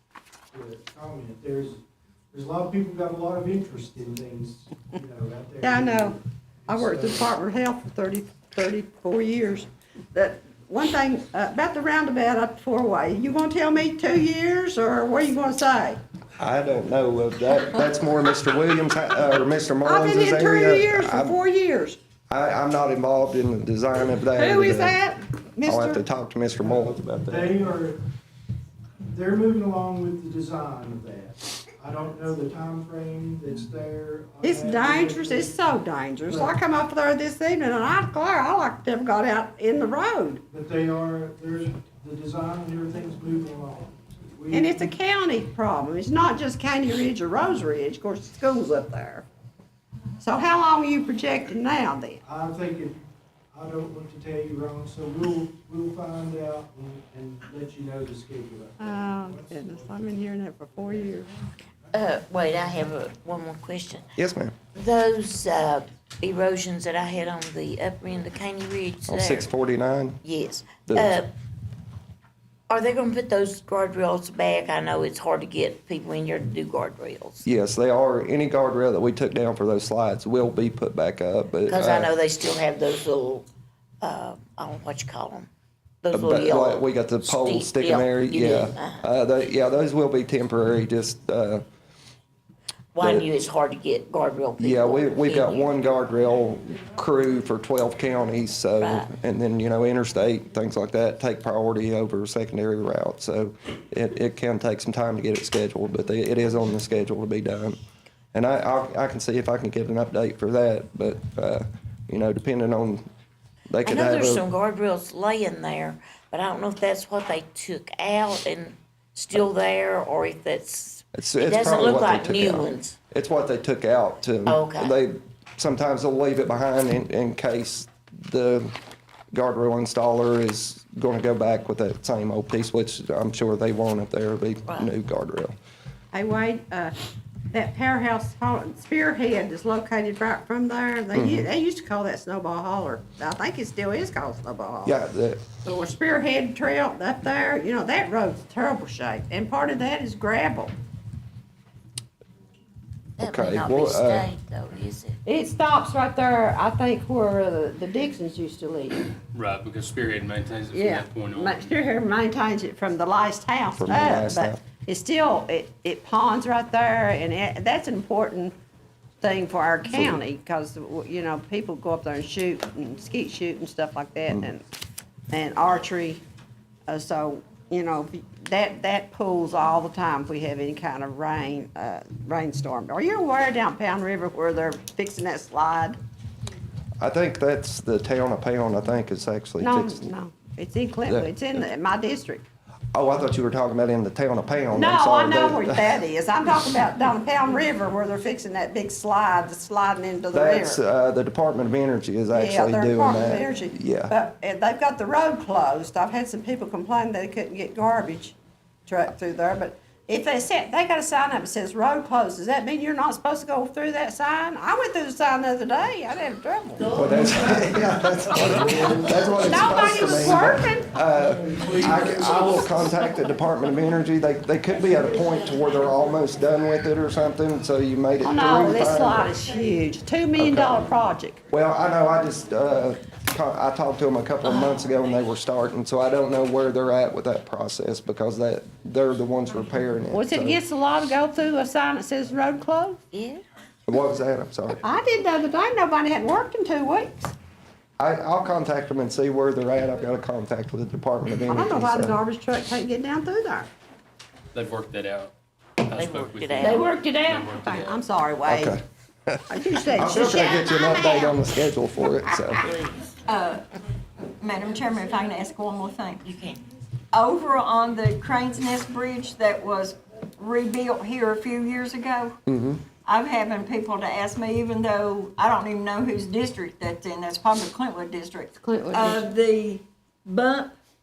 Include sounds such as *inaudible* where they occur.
to, to comment. There's, there's a lot of people got a lot of interest in things, you know, out there. Yeah, I know. I worked at the So- Department of Health for 30, 34 years. That, one thing uh, about the roundabout up four-way, you gonna tell me two years, or what are you gonna say? I don't know of that. That's more Mr. Williams uh, or Mr. I've Mullins' been area. in two years for I'm- four years. I, I'm not involved in the design of that. Who is that, I'll have to mister? talk to Mr. Mullins about that. They are, they're moving along with the design of that. I don't know the time frame that's there. on It's that. dangerous, it's so dangerous. I come up there this evening, and I declare, I like to have got out in the road. But they are, there's, the design and everything's moving along. We- And it's a county problem. It's not just Caney Ridge or Rose Ridge. Of course, the school's up there. So how long are you projecting now then? I think it, I don't want to tell you wrong, so we'll, we'll find out and, and let you know the schedule. Oh goodness, I've been hearing that for four years. Uh, wait, I have a, one more question. Yes, ma'am. Those, uh, erosions that I had on the upper end of Caney Ridge On there. six forty-nine. Yes. The- Uh, are they gonna put those guardrails back? I know it's hard to get people in here to do guardrails. Yes, they are. Any guardrail that we took down for those slides will be put back up, but. Cause I uh, know they still have those little, uh, I don't know what you call them. Those Uh, But little yellow. like, we got the pole stick- sticking yeah, there, you do. yeah. Uh-huh. Uh, tho- yeah, those will be temporary, just, uh, Well, I the- knew it's hard to get guardrail people. yeah, we, we've in got here. one guardrail crew for twelve counties, so, Right. and then, you know, interstate, things like that, take priority over secondary routes, so it, it can take some time to get it scheduled, but they, it is on the schedule to be done. And I, I'll- I can see if I can get an update for that, but, uh, you know, depending on, they I could know have there's some a, guardrails laying there, but I don't know if that's what they took out and still there, or if that's, It's- it it's doesn't probably look what they like took new out. ones. it's what they took out to. Okay. They, sometimes they'll leave it behind in, in case the guardrail installer is gonna go back with that same old piece, which I'm sure they won't if there'll be Right. new guardrail. Hey Wade, uh, that powerhouse hall- spearhead is located right from there. They, u- they used to call that Snowball Holler. I think it still is called Snowball Holler. Yeah, the, So a spearhead trail up there, you know, that road's terrible shape, and part of that is gravel. That may Okay, not be well, uh, state though, is it? It stops right there, I think, where uh, the Dixons used to live. Right, because Spearhead maintains it from Yeah, that point *laughs* on. Ma- Spearhead maintains it from the last house From the up, last but house. it's still, it, it ponds right there, and it, that's an important thing for our county, because, you know, people go up there and shoot, and skeet shoot and stuff like that, Mm. and, and archery. Uh, so, you know, that, that pools all the time if we have any kind of rain, uh, rainstorm. Are you aware down Pound River where they're fixing that slide? I think that's the town of Pound, I think, is actually No, fixing. no, it's in Clinton, it's in the- my district. Oh, I thought you were talking about in the town of Pound. I'm No, I sorry, know that- where that is. I'm talking about down Pound River where they're fixing that big slide, that's sliding into the That's, river. uh, the Department of Energy is Yeah, actually they're doing Department of that. Energy. Yeah, But uh, they've got the road closed. I've had some people complain they couldn't get garbage truck through there, but if they said, they got a sign up that says road closed, does that mean you're not supposed to go through that sign? I went through the sign the other day. I didn't have trouble. well, that's, *laughs* yeah, that's what it, that's what it's supposed Nobody to was mean, but- working. I, I will contact the Department of Energy. They, they could be at a point to where they're almost done with it or something, so you made it Oh, through. no, this fine. slide is huge. Two million dollar project. Well, I know, I just, uh, co- I talked to them a couple of months ago and they were starting, so I don't know where they're at with that process because that, they're the ones repairing it. Was it so- against the law to go through a sign that says road closed? Yeah, What was that? I'm sorry. I did the other day, nobody had worked in two weeks. I, I'll contact them and see where they're at. I've got a contact with the Department of I Energy. don't know why the so- garbage truck can't get down through there. They've worked that out. They worked it out. They worked it out. Fine, I'm sorry, Wade. Okay. I do say, I'm still shut trying to get you an my update mouth. on the schedule for it, *laughs* so. Madam Chairman, if I can ask one more thing. you can. Over on the Crane's Nest Bridge that was rebuilt here a few years ago, Mm-hmm. I'm having people to ask me, even though I don't even know whose district that's in, that's probably Clintwood District. Clintwood Of the bump